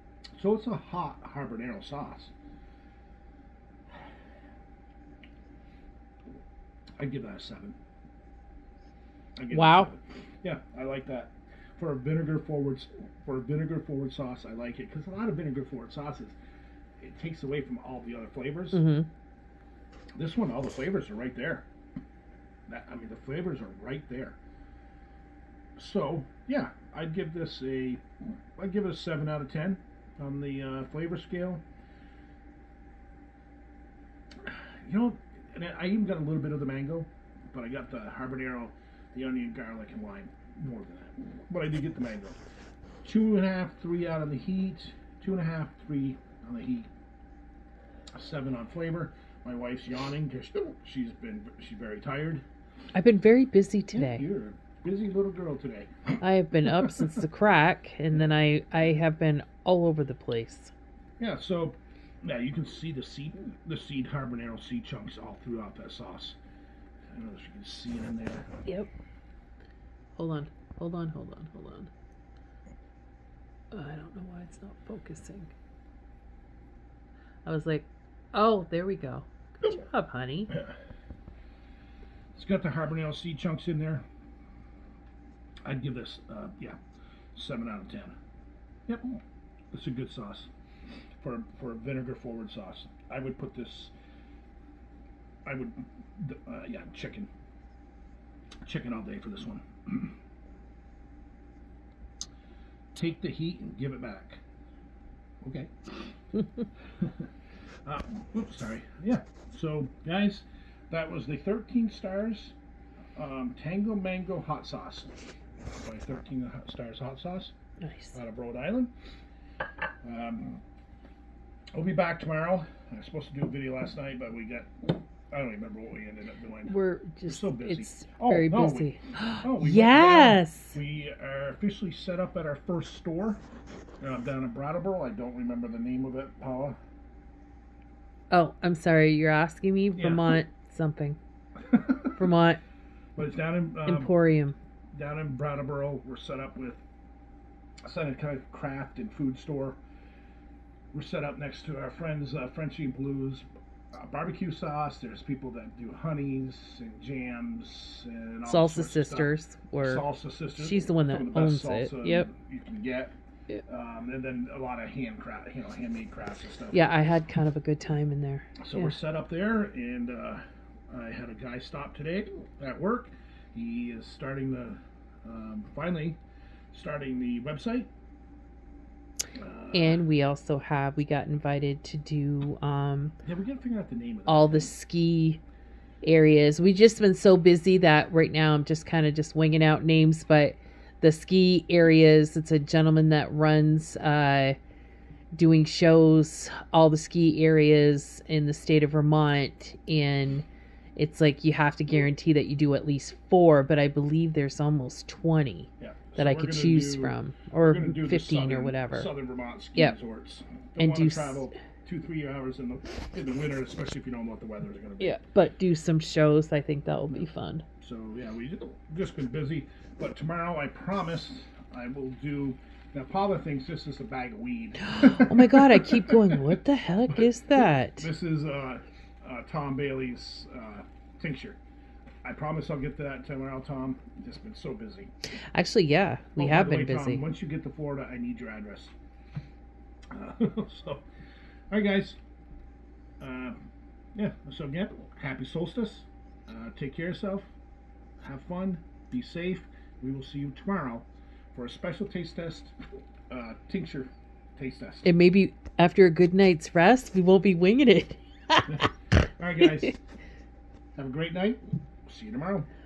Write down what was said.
So it's a hot habanero sauce. I'd give that a seven. I'd give it a Wow. Yeah, I like that. For a vinegar forward, for a vinegar forward sauce, I like it because a lot of vinegar forward sauces, it takes away from all the other flavors. hmm This one, all the flavors are right there. That, I mean, the flavors are right there. So, yeah, I'd give this a, I'd give it a seven out of ten on the uh, flavor scale. You know, and I I even got a little bit of the mango, but I got the habanero, the onion, garlic, and lime more than that. But I did get the mango. Two and a half, three out on the heat. Two and a half, three on the heat. A seven on flavor. My wife's yawning because she's been she's very tired. I've been very busy Yeah, today. You're a busy little girl today. I have been up since the crack, and then I I have been all over the place. Yeah, so yeah, you can see the seed the seed habanero seed chunks all throughout that sauce. I don't know if you can see it in there. Yep. Hold on, hold on, hold on, hold on. I don't know why it's not focusing. I was like, oh, there we go. Good job, honey. Yeah. It's got the habanero seed chunks in there. I'd give this, uh, yeah, seven out of ten. Yep, it's a good sauce for for a vinegar forward sauce. I would put this. I would, uh, yeah, chicken. Chicken all day for this one. Take the heat and give it back. Okay. uh, oops, sorry. Yeah. So, guys, that was the 13 stars um, Tango Mango Hot Sauce by 13 Stars Hot Sauce Nice. out of Rhode Island. Um, we'll be back tomorrow. I was supposed to do a video last night, but we got. I don't remember what we ended up doing. We're just so busy. it's Oh, very no, we- busy. Oh, we yes. we are officially set up at our first store uh, down in Brattleboro. I don't remember the name of it, Paula. Oh, I'm sorry. You're asking me Yeah. Vermont something. Vermont but it's down in um, Emporium. down in Brattleboro. We're set up with a set kind of craft and food store. We're set up next to our friends uh, Frenchy Blues uh, barbecue sauce. There's people that do honeys and jams and all Salsa. Sisters or Salsa Sisters. she's the one that the best owns it. Yep. You can get. Um, and then a lot of handcraft, you know, handmade crafts and stuff. yeah, I had kind of a good time in there. So yeah. we're set up there, and uh, I had a guy stop today at work. He is starting the, um, finally, starting the website. And we also have we got invited to do um yeah, we gotta figure out the name of all the ski areas. We've just been so busy that right now I'm just kind of just winging out names, but the ski areas, it's a gentleman that runs uh doing shows all the ski areas in the state of Vermont and it's like you have to guarantee that you do at least four but I believe there's almost 20 Yeah. That I could choose do- from or gonna do the 15 or whatever. Southern Vermont ski Yep. resorts. Don't And do travel two, three hours in the in the winter, especially if you don't know what the weather is going to be. Yeah, but do some shows. I think that will be fun. So yeah, we just, just been busy. But tomorrow, I promise, I will do. Now Paula thinks this is a bag of weed. oh my god, I keep going, what the heck is that? This is uh, uh, Tom Bailey's uh, tincture. I promise I'll get to that tomorrow, Tom. Just been so busy. Actually, yeah, we Oh, have been way, busy. Tom, once you get to Florida, I need your address. Uh, so, all right, guys. Uh, yeah. So again, happy solstice. Uh, take care of yourself. Have fun. Be safe. We will see you tomorrow for a special taste test, uh, tincture taste test. And maybe after a good night's rest, we won't be winging it. All right, guys. Have a great night. See you tomorrow.